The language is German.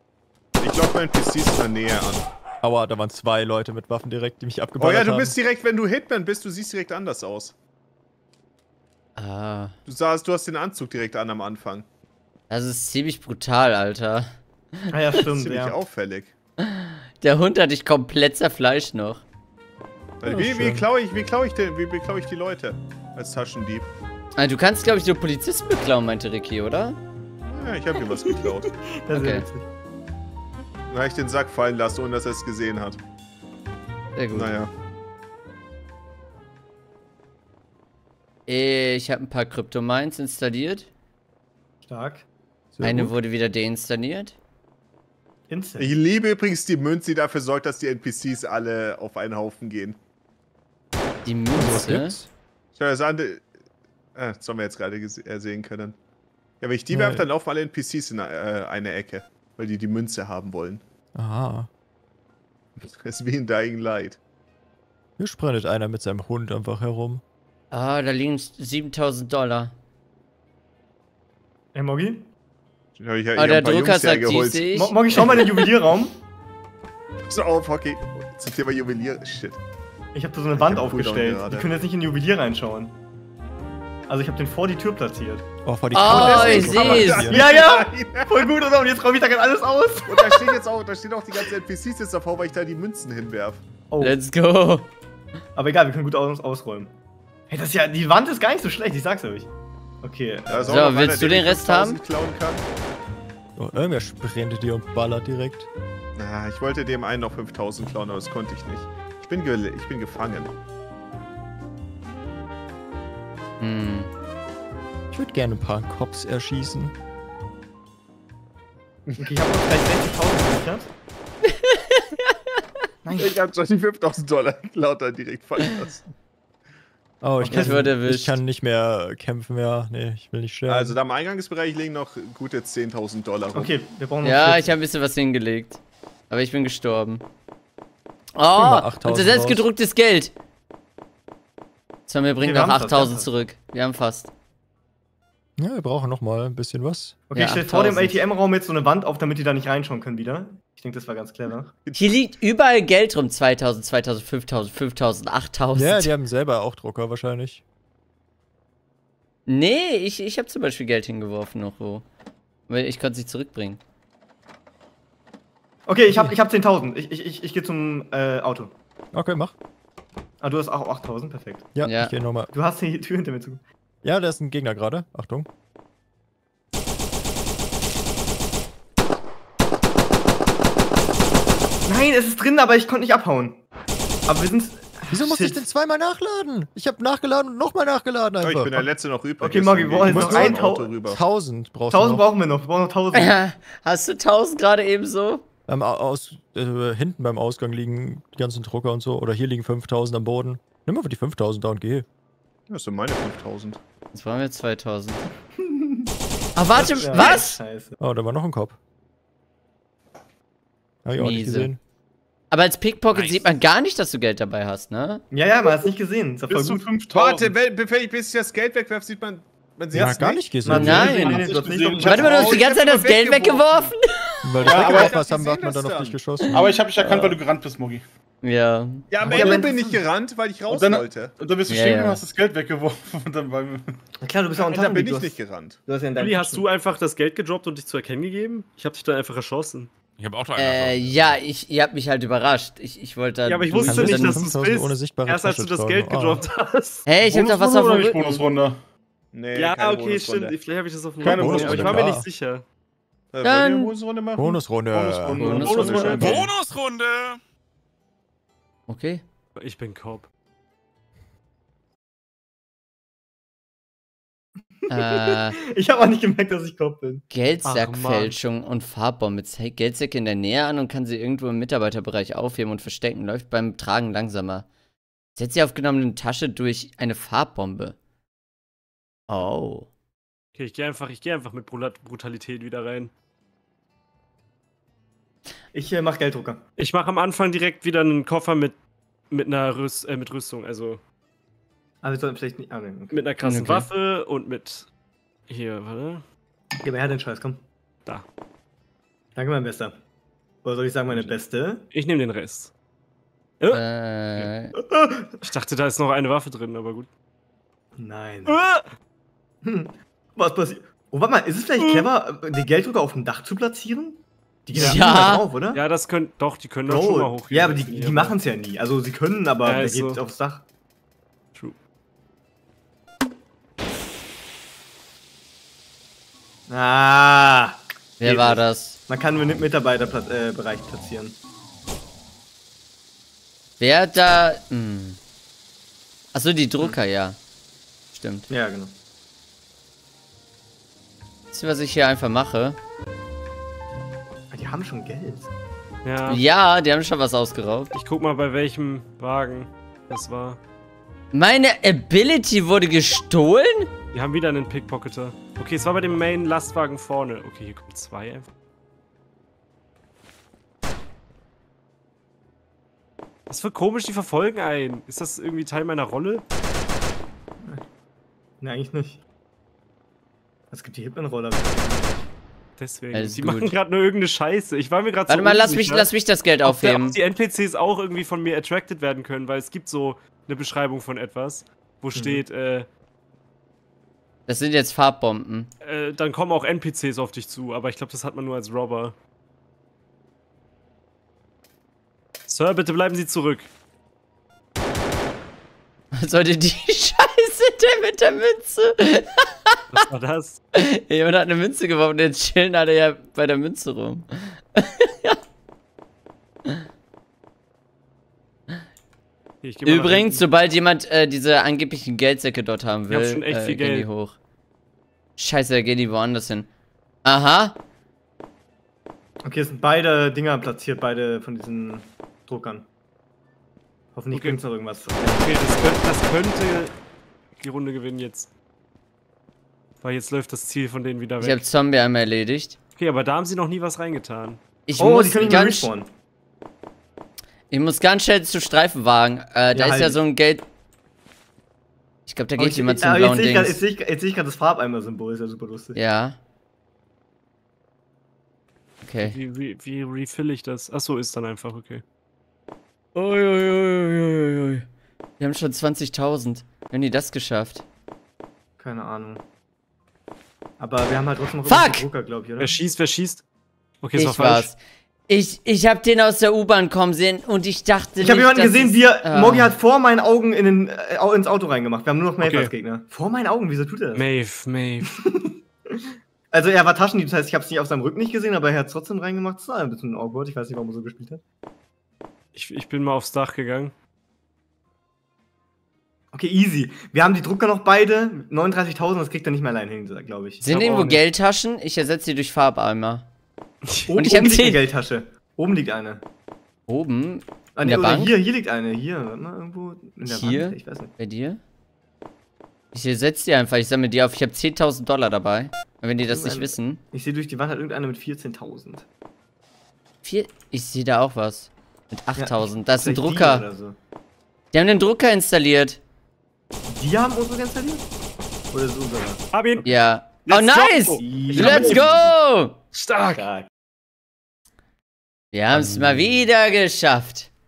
Ich glaube, mein PC ist in der Nähe an. Aua, da waren zwei Leute mit Waffen direkt, die mich Oh abgeballert ja, du haben. bist direkt, wenn du Hitman bist, du siehst direkt anders aus. Ah, Du sahst, du hast den Anzug direkt an am Anfang. das ist ziemlich brutal, Alter. Ah ja, stimmt, Ziemlich ja. auffällig. Der Hund hat dich komplett zerfleischt noch. Wie, wie klaue ich, wie klaue ich, denn- wie, wie klaue ich die Leute als Taschendieb? Ah, du kannst, glaube ich, nur Polizisten beklauen, meinte Ricky, oder? Ja, ich habe ihm was geklaut. Das ist Okay. witzig. Dann habe ich den Sack fallen lassen, ohne dass er es gesehen hat. Sehr gut. Naja. Ich habe ein paar Kryptomines installiert. Stark. Sehr Eine gut. wurde wieder deinstalliert. Instant. Ich liebe übrigens die Münze, die dafür sorgt, dass die NPCs alle auf einen Haufen gehen. Die Münze. Schau das an. äh, Das haben wir jetzt gerade äh, sehen können. Ja, wenn ich die werfe, dann laufen alle NPCs in äh, eine Ecke. Weil die die Münze haben wollen. Aha. Das ist wie in Dying Light. Hier sprintet einer mit seinem Hund einfach herum. Ah, da liegen 7000 Dollar. Ey, Moggi? Ich hab, ich, ich Ah, hab der Drucker Jungs sagt, die hergeholt. sehe ich. Mo- Moggi, schau mal in den Juwelierraum. So auf, Hockey. Zum Thema Juwelier. Shit. Ich habe da so eine Wand hab aufgestellt. Die können jetzt nicht in den Juwelier reinschauen. Also ich habe den vor die Tür platziert. Oh, vor die Oh, Kamera. ich seh's. Ja, ja! Voll gut, oder? Und jetzt räume ich da gerade alles aus. Und da stehen jetzt auch, da stehen auch die ganzen NPCs jetzt davor, weil ich da die Münzen hinwerf. Oh, Let's go. aber egal, wir können gut aus ausräumen. Hey, das ist ja, die Wand ist gar nicht so schlecht, ich sag's euch. Okay, Da ist So, willst du der den Rest 5000 klauen kann. Oh, irgendwer sprintet hier und ballert direkt. Na, ich wollte dem einen noch 5000 klauen, aber das konnte ich nicht. Ich bin, ge ich bin gefangen. Hm. Ich würde gerne ein paar Cops erschießen. okay ich habe uns gleich 60.000 gesichert. Nein, Ich hab schon die 5000 Dollar geklaut, dann direkt fallen lassen. Oh, ich, Okay, kann, ich kann nicht mehr kämpfen mehr. Nee, ich will nicht sterben. Also da im Eingangsbereich liegen noch gute 10.000 Dollar rum. okay, wir brauchen noch Ja, 40. ich habe ein bisschen was hingelegt. Aber ich bin gestorben. Oh, mal 8000 unser selbstgedrucktes Geld. So, wir bringen wir noch haben's fast, wir 8000 haben's zurück. Wir haben fast. Ja, wir brauchen noch mal ein bisschen was. Okay, Ja, ich stell vor dem 8000. ATM-Raum jetzt so eine Wand auf, damit die da nicht reinschauen können wieder. Ich denke, das war ganz clever. Hier liegt überall Geld rum. 2000, 2000, 5000, 5000, 8000. Ja, die haben selber auch Drucker wahrscheinlich. nee, ich, ich habe zum Beispiel Geld hingeworfen noch wo. Weil ich konnte es nicht zurückbringen. Okay, ich hab, ich hab 10.000. Ich, ich, ich, ich gehe zum äh, Auto. Okay, mach. Ah, du hast auch 8.000, perfekt. Ja, Ja. ich gehe nochmal. Du hast die Tür hinter mir zu. Ja, da ist ein Gegner gerade. Achtung. Nein, es ist drin, aber ich konnte nicht abhauen. Aber wir sind. Wieso muss ich denn zweimal nachladen? Ich habe nachgeladen und nochmal nachgeladen Oh, einfach. ich bin der letzte noch übrig. Okay, Moggi, wir brauchen Ich jetzt muss noch ein ein Auto Tau- rüber. 1000 brauchst du 1000 noch. brauchen wir noch. Wir brauchen noch 1000. Hast du 1000 gerade eben so? Au- aus, äh, hinten beim Ausgang liegen die ganzen Drucker und so. Oder hier liegen 5000 am Boden. Nimm einfach die 5000 da und geh. Das sind meine 5000. Jetzt waren wir 2000. Ah, warte, Ja, was? Scheiße. Oh, da war noch ein Kopf. Hab ich auch nicht Miese. gesehen. Aber als Pickpocket Nice. sieht man gar nicht, dass du Geld dabei hast, ne? Ja, ja, man hat es nicht gesehen. Ist ja voll Bis zu gut. 5000. Warte, wenn- bevor ich bis ich das Geld wegwerfe, sieht man. Man sieht Ja, es gar nicht gesehen. Man- Nein. So- Ich Warte mal, du hast die ganze Zeit das Geld weggeworfen. Weil Ja, ja, aber ich was hab haben, hat man dann auf dich geschossen. Aber ich habe dich erkannt, weil du gerannt bist, Moggi. Ja. Ja, am Ende aber- bin ich gerannt, weil ich raus Und dann- wollte. Und dann bist du Ja, stehen ja. und hast das Geld weggeworfen. Und dann beim. Na klar, du bist ja auch ein dann bin ich du nicht gerannt. Du hast ja Uli, hast du einfach das Geld gedroppt und dich zu erkennen gegeben? Ich habe dich dann einfach erschossen. Ich habe auch da Äh, ja, ich, ihr habt mich halt überrascht. Ich, ich wollte da Ja, aber ich wusste nicht, du dass du es 5000 bist. ohne sichtbare Erst als du das? Geld Ah. gedroppt hast. Hey, ich hab doch was auf dem nicht Rücken. Bonusrunde? Nee, Ja, keine okay, Bonusrunde. stimmt. Vielleicht habe ich das auf dem. Bonusrunde, aber ich war mir nicht sicher. Äh, wollen wir Dann- Bonusrunde machen? Bonusrunde. Bonusrunde. Bonusrunde. Bonusrunde. Bonusrunde! Okay. Ich bin Cop. Äh, Ich habe auch nicht gemerkt, dass ich Kopf bin. Geldsackfälschung und Farbbombe. Zeigt Geldsäcke in der Nähe an und kann sie irgendwo im Mitarbeiterbereich aufheben und verstecken. Läuft beim Tragen langsamer. Setzt die aufgenommene Tasche durch eine Farbbombe. Oh. Okay, ich gehe einfach, ich geh einfach mit Brutalität wieder rein. Ich äh, mach Gelddrucker. Ich mache am Anfang direkt wieder einen Koffer mit, mit einer Rüst, äh, mit Rüstung, also Aber wir sollten vielleicht nicht. Ah, okay. mit einer krassen Okay. Waffe und mit. Hier, warte. Gib mir her den Scheiß, komm. Da. Danke, mein Bester. Oder soll ich sagen, meine Beste? Ich nehme den Rest. Äh, Ich dachte, da ist noch eine Waffe drin, aber gut. Nein. Ah! Hm. Was passiert? Oh, warte mal, ist es vielleicht clever, äh, die Gelddrucker auf dem Dach zu platzieren? Die gehen Ja. drauf, oder? Ja, das können. Doch, die können doch schon mal hochgehen. ja, aber die, die machen es ja nie. Also sie können, aber Ja, der geht so. aufs Dach. True. Ah, wer war das? man kann einen Mitarbeiterbereich äh, platzieren. Wer hat da. Hm. Achso, die Drucker, ja. Stimmt. Ja, genau. Wisst ihr, was ich hier einfach mache? Ah, Die haben schon Geld. Ja. Ja, die haben schon was ausgeraubt. Ich guck mal, bei welchem Wagen das war. Meine Ability wurde gestohlen? Wir haben wieder einen Pickpocketer. Okay, es war bei dem Main-Lastwagen vorne. Okay, hier kommen zwei einfach. Was für komisch, die verfolgen einen. Ist das irgendwie Teil meiner Rolle? Ne, eigentlich nicht. Es gibt die Hitman-Roller. Deswegen. Alles die gut. machen gerade nur irgendeine Scheiße. Ich war mir gerade so Warte mal, lass mich, lass mich das Geld aufheben. Ob die NPCs auch irgendwie von mir attracted werden können, weil es gibt so eine Beschreibung von etwas, wo steht, äh, Das sind jetzt Farbbomben. äh, dann kommen auch NPCs auf dich zu, aber ich glaube, das hat man nur als Robber. Sir, bitte bleiben Sie zurück. Was sollte die Denn mit der Münze? Was war das? Jemand hat eine Münze geworfen, jetzt chillen alle ja bei der Münze rum. Hier, ich geh mal nach Übrigens, sobald jemand äh, diese angeblichen Geldsäcke dort haben will, hab schon echt äh, viel gehen die Geld. hoch. Scheiße, da gehen die woanders hin. Aha. Okay, es sind beide Dinger platziert, beide von diesen Druckern. Hoffentlich Okay. bringt's noch irgendwas. Okay, das könnte, das könnte die Runde gewinnen jetzt. Weil jetzt läuft das Ziel von denen wieder Ich weg. hab Zombie einmal erledigt. Okay, aber da haben sie noch nie was reingetan. Ich, Oh, muss die können ganz, respawnen. ich muss ganz schnell zu Streifenwagen. Äh, da Ja, ist ja halt. so ein Geld. Ich glaube, da Oh, geht ich- jemand zum ah, blauen jetzt sehe ich grad- Dings. Jetzt sehe ich, ich gerade das Farbeimer-Symbol, ist ja super lustig. Ja. Okay. Wie, wie, wie refill ich das? Achso, ist dann einfach, okay. Uiuiuiuiui. Wir haben schon 20.000. Wie haben die das geschafft? Keine Ahnung. Aber wir haben halt trotzdem noch Fuck! Drucker, glaube ich, oder? Wer schießt, wer schießt? Okay, es war ich falsch. war's. Ich, ich hab den aus der U-Bahn kommen sehen und ich dachte Ich habe jemanden gesehen, es- wie er, Ah. Moggy hat vor meinen Augen in den, äh, ins Auto reingemacht. Wir haben nur noch Maeve Okay. als Gegner. Vor meinen Augen, wieso tut er das? Maeve, Maeve. Also er war Taschendieb, das heißt, ich habe es nicht auf seinem Rücken nicht gesehen, aber er hat trotzdem reingemacht. Das war ein bisschen awkward. Ich weiß nicht, warum er so gespielt hat. Ich, ich bin mal aufs Dach gegangen. Okay, easy. Wir haben die Drucker noch beide. 39.000, das kriegt er nicht mehr allein hin, glaube ich. Sind irgendwo. Geldtaschen? Ich ersetze die durch Farbeimer. Oben, Und ich oben liegt eine. Geldtasche. Oben liegt eine. Oben? Ah, In der Bank? Hier, hier liegt eine. Hier, warte mal, irgendwo in der Hier? Wand. Ich weiß nicht. Bei dir? Ich ersetze die einfach, ich sammle die auf. Ich habe 10.000 Dollar dabei. Und wenn die das nicht wissen. Ich sehe durch die Wand hat irgendeine mit 14.000. Vier, ich sehe da auch was. Mit 8.000. da ist ein die Drucker. oder so. Die haben den Drucker installiert. Die haben unsere installiert? Oder ist unsere? Hab ihn. Ja. Let's oh, nice! go! Let's go! Stark. Stark. Wir haben es mal wieder geschafft.